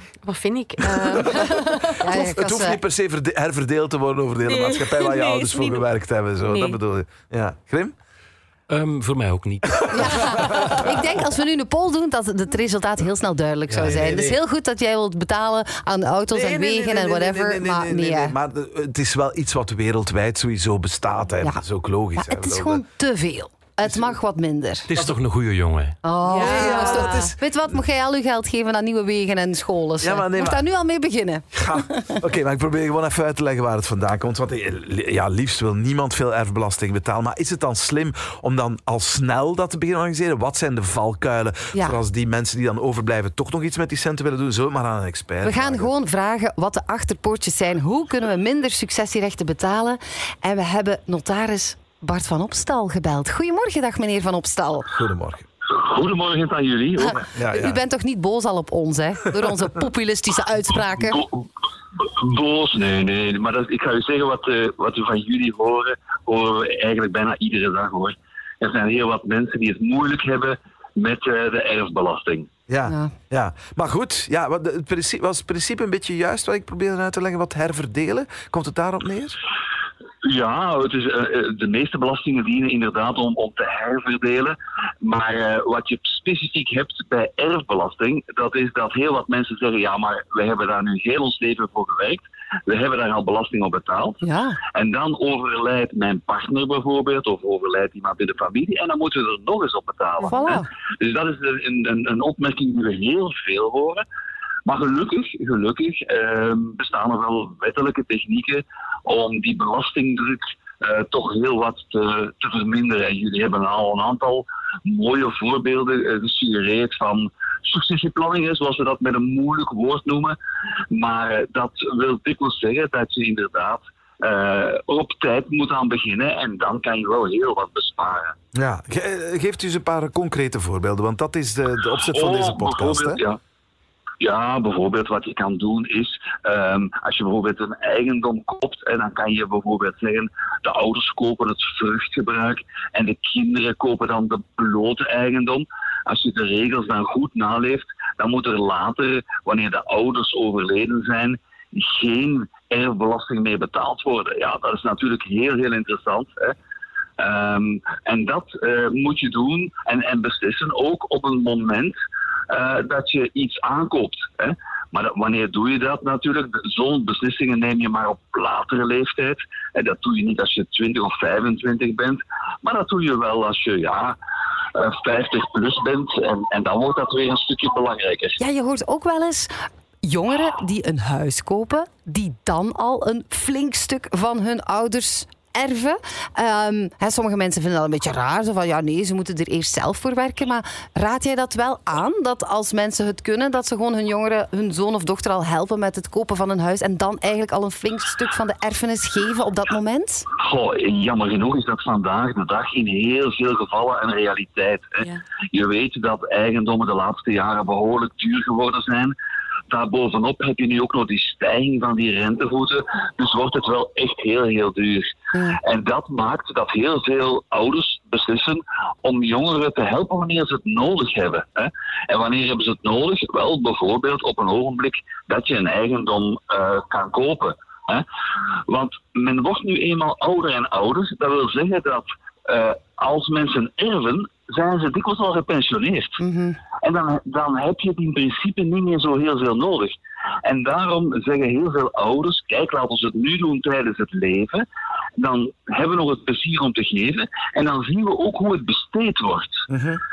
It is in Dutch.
Wat vind ik? Eh, Ja, ja, het hoeft eh, niet per se verde- herverdeeld te worden over de hele Nee. maatschappij waar je Nee, ouders voor niet- gewerkt hebben. Zo. Nee. Dat bedoel je. Ja. Grim? Ehm, voor mij ook niet. Ik denk als we nu een poll doen, dat het resultaat heel snel duidelijk zou zijn. nee, Het is nee. heel goed dat jij wilt betalen aan de auto's en wegen en whatever. maar nee. Maar het is wel iets wat wereldwijd sowieso bestaat. Hè. Ja. Dat is ook logisch. Maar hè. het is gewoon te veel. Het mag wat minder. Het is toch een goede jongen. Oh, Ja, ja, dat is- Weet wat, moet jij al uw geld geven aan nieuwe wegen en scholen? Ja, maar nee, moet maar- daar nu al mee beginnen. Ja, Oké, maar ik probeer gewoon even uit te leggen waar het vandaan komt. Want eh, ja, liefst wil niemand veel erfbelasting betalen. Maar is het dan slim om dan al snel dat te beginnen organiseren? Wat zijn de valkuilen Ja. voor als die mensen die dan overblijven toch nog iets met die centen willen doen? Zullen we het maar aan een expert We gaan vragen. gewoon vragen wat de achterpoortjes zijn. Hoe kunnen we minder successierechten betalen? En we hebben notaris Bart van Opstal gebeld. Goedemorgen, dag meneer van Opstal. Goedemorgen. Goedemorgen aan jullie. ook. Ja, ja. U bent toch niet boos al op ons, hè? Door onze populistische uitspraken. Bo- boos, nee, nee. Maar dat, ik ga u zeggen, wat, eh, wat we van jullie horen, horen we eigenlijk bijna iedere dag hoor. Er zijn heel wat mensen die het moeilijk hebben met eh, de erfbelasting. Ja, Ja. ja. maar goed, ja, het principe, was het principe een beetje juist wat ik probeerde uit te leggen, wat herverdelen? Komt het daarop neer? Ja, het is, eh, eh, de meeste belastingen dienen inderdaad om, om te herverdelen. Maar eh, wat je specifiek hebt bij erfbelasting, dat is dat heel wat mensen zeggen: ja, maar we hebben daar nu heel ons leven voor gewerkt. We hebben daar al belasting op betaald. Ja, En dan overlijdt mijn partner bijvoorbeeld, of overlijdt iemand in de familie, en dan moeten we er nog eens op betalen. Voilà. Dus dat is een, een, een opmerking die we heel veel horen. Maar gelukkig, gelukkig ehm, bestaan er wel wettelijke technieken om die belastingdruk eh, toch heel wat te, te verminderen. En jullie hebben al een aantal mooie voorbeelden eh, gesuggereerd van successieplanning, hè, zoals we dat met een moeilijk woord noemen. Maar dat wil dikwijls zeggen dat je inderdaad eh, op tijd moet aan beginnen en dan kan je wel heel wat besparen. Ja, ge- geeft u eens een paar concrete voorbeelden, want dat is de, de opzet van Oh, deze podcast. Hè? Ja. Ja, bijvoorbeeld wat je kan doen is, ehm, als je bijvoorbeeld een eigendom koopt, en dan kan je bijvoorbeeld zeggen, de ouders kopen het vruchtgebruik en de kinderen kopen dan de blote eigendom. Als je de regels dan goed naleeft, dan moet er later, wanneer de ouders overleden zijn, geen erfbelasting meer betaald worden. Ja, dat is natuurlijk heel, heel interessant. Hè? Ehm, en dat eh, moet je doen en, en beslissen ook op een moment eh, dat je iets aankoopt. Hè? Maar wanneer doe je dat natuurlijk? Zo'n beslissingen neem je maar op latere leeftijd. En dat doe je niet als je 20 of 25 bent. Maar dat doe je wel als je ja, eh, 50 plus bent. En, en dan wordt dat weer een stukje belangrijker. Ja, je hoort ook wel eens jongeren die een huis kopen, die dan al een flink stuk van hun ouders erven. Ehm, hè, sommige mensen vinden dat een beetje raar. Zo van, ja, nee, ze moeten er eerst zelf voor werken. Maar raad jij dat wel aan? Dat als mensen het kunnen, dat ze gewoon hun jongeren, hun zoon of dochter al helpen met het kopen van een huis en dan eigenlijk al een flink stuk van de erfenis geven op dat moment? Goh, jammer genoeg is dat vandaag de dag in heel veel gevallen een realiteit. Hè. Ja. Je weet dat eigendommen de laatste jaren behoorlijk duur geworden zijn. Daarbovenop heb je nu ook nog die stijging van die rentevoeten. Dus wordt het wel echt heel, heel duur. Ja. En dat maakt dat heel veel ouders beslissen om jongeren te helpen wanneer ze het nodig hebben. Hè. En wanneer hebben ze het nodig? Wel, bijvoorbeeld op een ogenblik dat je een eigendom eh, kan kopen. Hè. Want men wordt nu eenmaal ouder en ouder. Dat wil zeggen dat eh, als mensen erven, zijn ze dikwijls al gepensioneerd. En dan, dan heb je het in principe niet meer zo heel veel nodig. En daarom zeggen heel veel ouders, kijk, laten we het nu doen tijdens het leven. Dan hebben we nog het plezier om te geven. En dan zien we ook hoe het besteed wordt.